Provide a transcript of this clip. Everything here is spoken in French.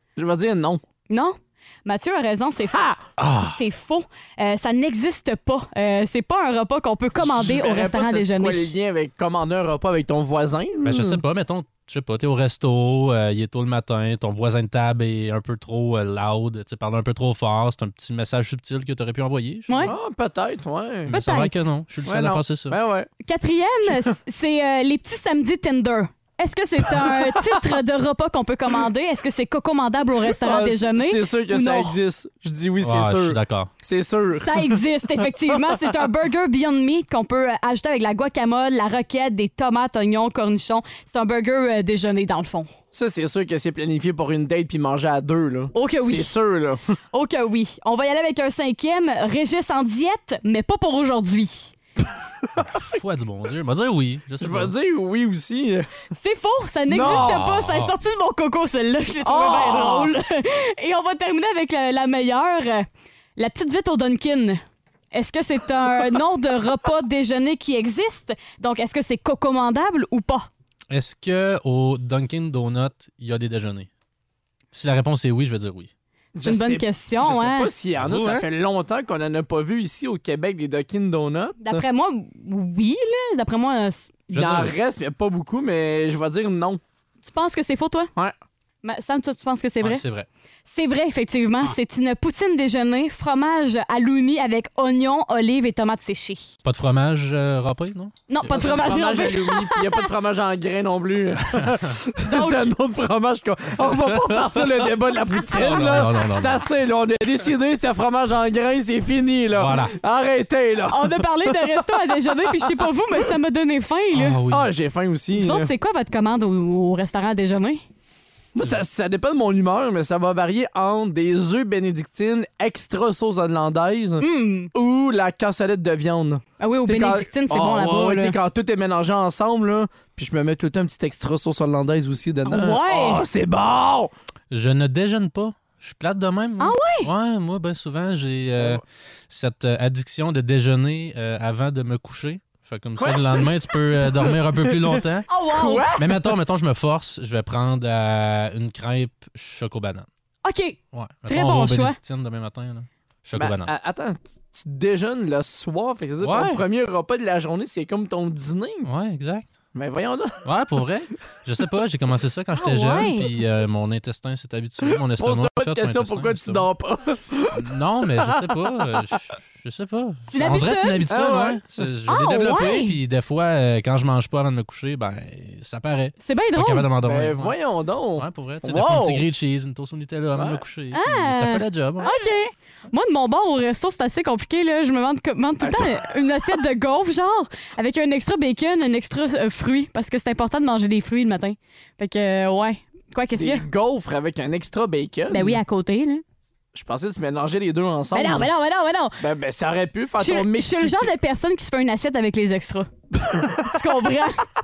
Je vais dire non. Non? Mathieu a raison, c'est faux. Ah! C'est faux. Euh, ça n'existe pas. Euh, c'est pas un repas qu'on peut commander Je au verrais restaurant pas à ça, C'est déjeuner. quoi le lien avec commander un repas avec ton voisin? Ben, je sais pas, mettons, je sais pas, t'es au resto, euh, il est tôt le matin, ton voisin de table est un peu trop euh, loud, tu parles un peu trop fort, c'est un petit message subtil que t'aurais pu envoyer. je- Ouais. Ah, peut-être, ouais. Mais ça va que non, je suis le seul Ouais, à non. penser ça. Ben ouais. Quatrième, c'est euh, les petits samedis Tinder. Est-ce que c'est un titre de repas qu'on peut commander? Est-ce que c'est commandable au restaurant Ah, à déjeuner? C'est sûr que ou ça non? existe. Je dis oui, c'est Ouais, sûr. Je suis d'accord. C'est sûr. Ça existe, effectivement. C'est un burger Beyond Meat qu'on peut euh, ajouter avec la guacamole, la roquette, des tomates, oignons, cornichons. C'est un burger euh, déjeuner, dans le fond. Ça, c'est sûr que c'est planifié pour une date puis manger à deux, là. Oh que oui. C'est sûr, là. Oh que oui. On va y aller avec un cinquième. Régis en diète, mais pas pour aujourd'hui. Foi du bon Dieu. Je vais dire oui. Je, sais Je pas. vais dire oui aussi. C'est faux, ça n'existe Non. pas. Ça est sorti de mon coco, celle-là. Je l'ai trouvé Oh. bien drôle. Et on va terminer avec la, la meilleure, euh, la petite vite au Dunkin. Est-ce que c'est un nom de repas déjeuner qui existe? Donc, est-ce que c'est commandable ou pas? Est-ce que au Dunkin' Donut, il y a des déjeuners? Si la réponse est oui, je vais dire oui. C'est une bonne question, Je sais hein. pas s'il y en a. Bravo, Ça hein. fait longtemps qu'on en a pas vu ici au Québec des Dunkin' Donuts. D'après moi, oui. là. D'après moi, euh, c- Il en reste, mais pas beaucoup, mais je vais dire non. tu penses que c'est faux, toi? Ouais. Ma- Sam, toi, tu penses que c'est vrai? vrai. C'est vrai, effectivement. C'est une poutine déjeuner, fromage halloumi avec oignons, olives et tomates séchées. Pas de fromage euh, râpé, non? Non, pas de fromage fromage râpé. à l'oubli, puis Il n'y a pas de fromage en grain non plus. c'est un autre fromage. qu'on- On va pas partir le débat Ah, de la poutine. Non, non, là. non, non, non, c'est non. assez. Là. On a décidé c'était fromage en grain, c'est fini. Là. Voilà. Arrêtez. Là. On a parlé de resto à déjeuner, puis je sais pas vous, mais ça m'a donné faim, là. Ah, j'ai faim aussi. Vous là. autres, c'est quoi votre commande au, au restaurant à déjeuner? Moi, ça, ça dépend de mon humeur, mais ça va varier entre des œufs bénédictines extra sauce hollandaise Mm. ou la cassolette de viande. Hmm. Ah oui, aux T'sais, quand- bénédictines, c'est Ah, bon ouais, là-bas. ouais, là. t'sais, quand tout est mélangé ensemble, là, puis je me mets tout le temps un petit extra sauce hollandaise aussi dedans. Ouais. Oh, c'est bon! Je ne déjeune pas. Je suis plate de même. moi. Ah Ouais, moi, bien souvent, j'ai euh, cette euh, addiction de déjeuner euh, avant de me coucher. Fait comme Quoi? ça, le lendemain, tu peux euh, dormir un peu plus longtemps. Oh, wow. Quoi? Mais mettons, mettons, je me force, je vais prendre euh, une crêpe choco-banane. OK. Ouais. Très Mettons, on bon va aux choix. Bah, bénédictines demain matin. là. Choco Ben, banane. a- attends, tu déjeunes le soir, fait que c'est ça, Ouais. ton premier repas de la journée, c'est comme ton dîner. euh, Ouais, exact. Mais voyons là. Ouais, pour vrai. Je sais pas, j'ai commencé ça quand j'étais Ah ouais? jeune, puis euh, mon intestin s'est habitué, mon estomac. en Pose-toi pas fait, de mon question intestin, pourquoi tu estomac. dors pas. Non, mais je sais pas. euh, je, je sais pas. C'est une On dirait que c'est une habitude? habitude, Ah ouais? ouais. C'est- Je Ah l'ai développé, ouais? puis des fois, euh, quand je mange pas avant de me coucher, ben, ça paraît. C'est bien Je suis pas drôle. capable de m'endormir. Ben Ouais. voyons donc. Ouais, pour vrai. Tu sais, des fois, un petit grilled cheese, une toast au Nutella avant de me Ouais. coucher. puis Ah! Ça fait la job. hein. OK. Moi, de mon bord au resto, c'est assez compliqué. Là. Je me demande co- demande tout le temps une assiette de gaufres, genre, avec un extra bacon, un extra euh, fruit, parce que c'est important de manger des fruits le matin. Fait que, euh, ouais. Quoi, qu'est-ce qu'il y Des a? gaufres avec un extra bacon. Ben oui, à côté, là. Je pensais que tu mélangeais les deux ensemble. Mais non, mais non, mais non, mais non. Ben, ben, ça aurait pu faire Je suis ton je mix. suis le genre de personne qui se fait une assiette avec les extras. tu comprends?